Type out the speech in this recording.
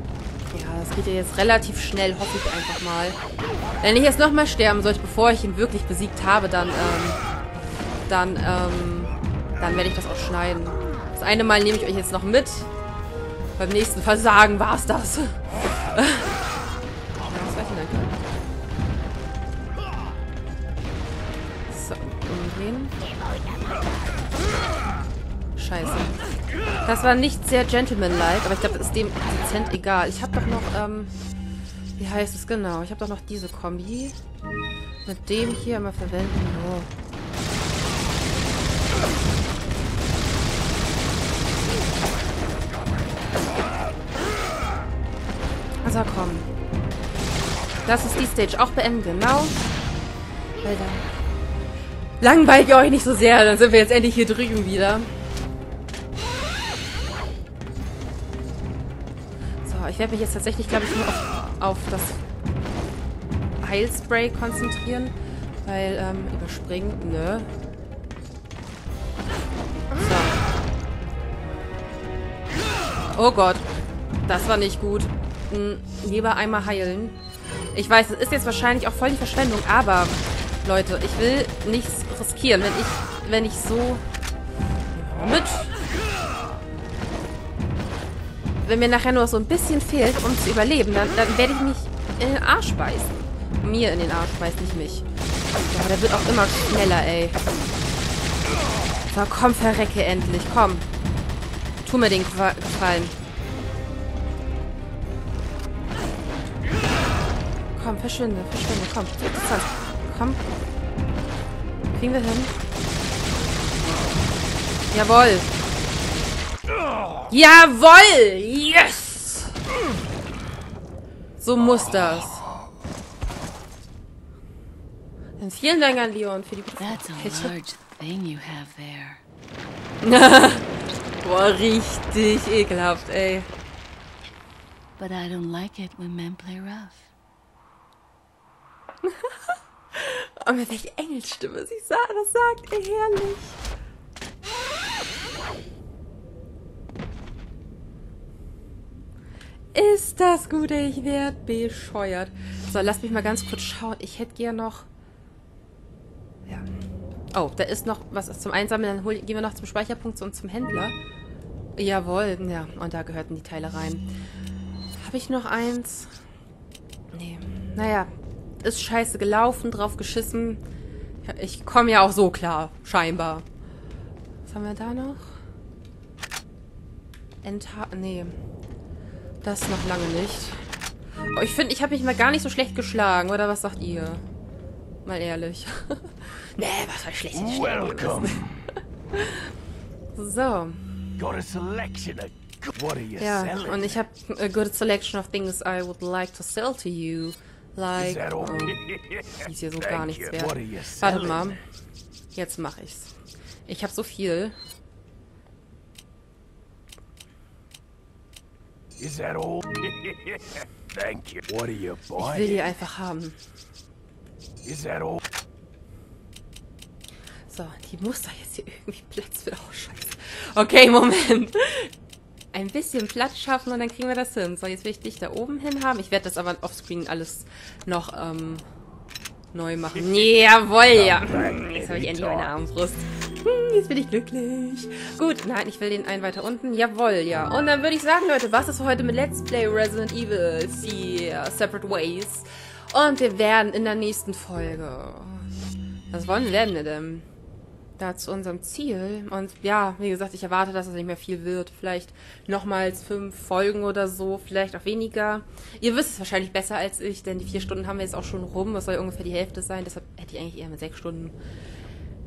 Ja, das geht ja jetzt relativ schnell, hoffe ich einfach mal. Wenn ich jetzt nochmal sterben sollte, bevor ich ihn wirklich besiegt habe, dann, ähm, dann, ähm, dann werde ich das auch schneiden. Das eine Mal nehme ich euch jetzt noch mit. Beim nächsten Versagen war es das. So, umdrehen. Scheiße. Das war nicht sehr gentlemanlike, aber ich glaube, das ist dem dezent egal. Ich habe doch noch, ähm, wie heißt es genau? Ich habe doch noch diese Kombi. Mit dem hier immer verwenden. Oh. Also komm. Lass uns die Stage auch beenden, genau. Weil dann langweilt ihr euch nicht so sehr. Dann sind wir jetzt endlich hier drüben wieder. ich werde mich jetzt tatsächlich, glaube ich, nur auf, auf das Heilspray konzentrieren. Weil, ähm, überspringen, ne? So. Oh Gott. Das war nicht gut. Hm, lieber einmal heilen. Ich weiß, es ist jetzt wahrscheinlich auch voll die Verschwendung, aber Leute, ich will nichts riskieren. Wenn ich, wenn ich so mit wenn mir nachher nur so ein bisschen fehlt, um zu überleben, dann, dann werde ich mich in den Arsch beißen. Mir in den Arsch beißt, nicht mich. Ja, der wird auch immer schneller, ey. So, komm, verrecke endlich, komm. Tu mir den Gefallen. Komm, verschwinde, verschwinde, komm. Komm. Kriegen wir hin. Jawohl. Jawoll! Yes! So muss das. Dann vielen Dank an Leon für die That's a large thing you have there. Boah, richtig ekelhaft, ey. But I don't like it when men play rough. Oh, mit welcher Engelsstimme sie das sagt, ey, herrlich. Ist das gut, ich werd bescheuert. So, lass mich mal ganz kurz schauen. Ich hätte gern noch... Ja. Oh, da ist noch was zum Einsammeln. Dann hol, gehen wir noch zum Speicherpunkt und zum Händler. Jawohl, ja. Und da gehörten die Teile rein. Habe ich noch eins? Nee. Naja, ist scheiße gelaufen, drauf geschissen. Ich komme ja auch so klar, scheinbar. Was haben wir da noch? Entha... Nee. Das noch lange nicht. Oh, ich finde, ich habe mich mal gar nicht so schlecht geschlagen. Oder was sagt ihr? Mal ehrlich. nee, was war schlecht. Welcome. So. Got a selection of. What are you Ja, und ich habe a good selection of things I would like to sell to you. Like... ist hier so gar nichts wert. Warte mal. Jetzt mache ich's. Ich habe so viel. Is that all? Thank you. What are you Ich will buying? die einfach haben. Is that all? So, die muss da jetzt hier irgendwie Platz für. Oh, scheiße. Okay, Moment. Ein bisschen Platz schaffen und dann kriegen wir das hin. So, jetzt will ich dich da oben hin haben. Ich werde das aber offscreen alles noch ähm, neu machen. Jawohl, ja. Jetzt habe ich endlich meine Armbrust. Hm, jetzt bin ich glücklich. Gut, nein, ich will den einen weiter unten. Jawohl, ja. Und dann würde ich sagen, Leute, was ist für heute mit Let's Play Resident Evil 4 Separate Ways? Und wir werden in der nächsten Folge... Was wollen werden wir denn? Da zu unserem Ziel. Und ja, wie gesagt, ich erwarte, dass es nicht mehr viel wird. Vielleicht nochmals fünf Folgen oder so, vielleicht auch weniger. Ihr wisst es wahrscheinlich besser als ich, denn die vier Stunden haben wir jetzt auch schon rum. Das soll ungefähr die Hälfte sein. Deshalb hätte ich eigentlich eher mit sechs Stunden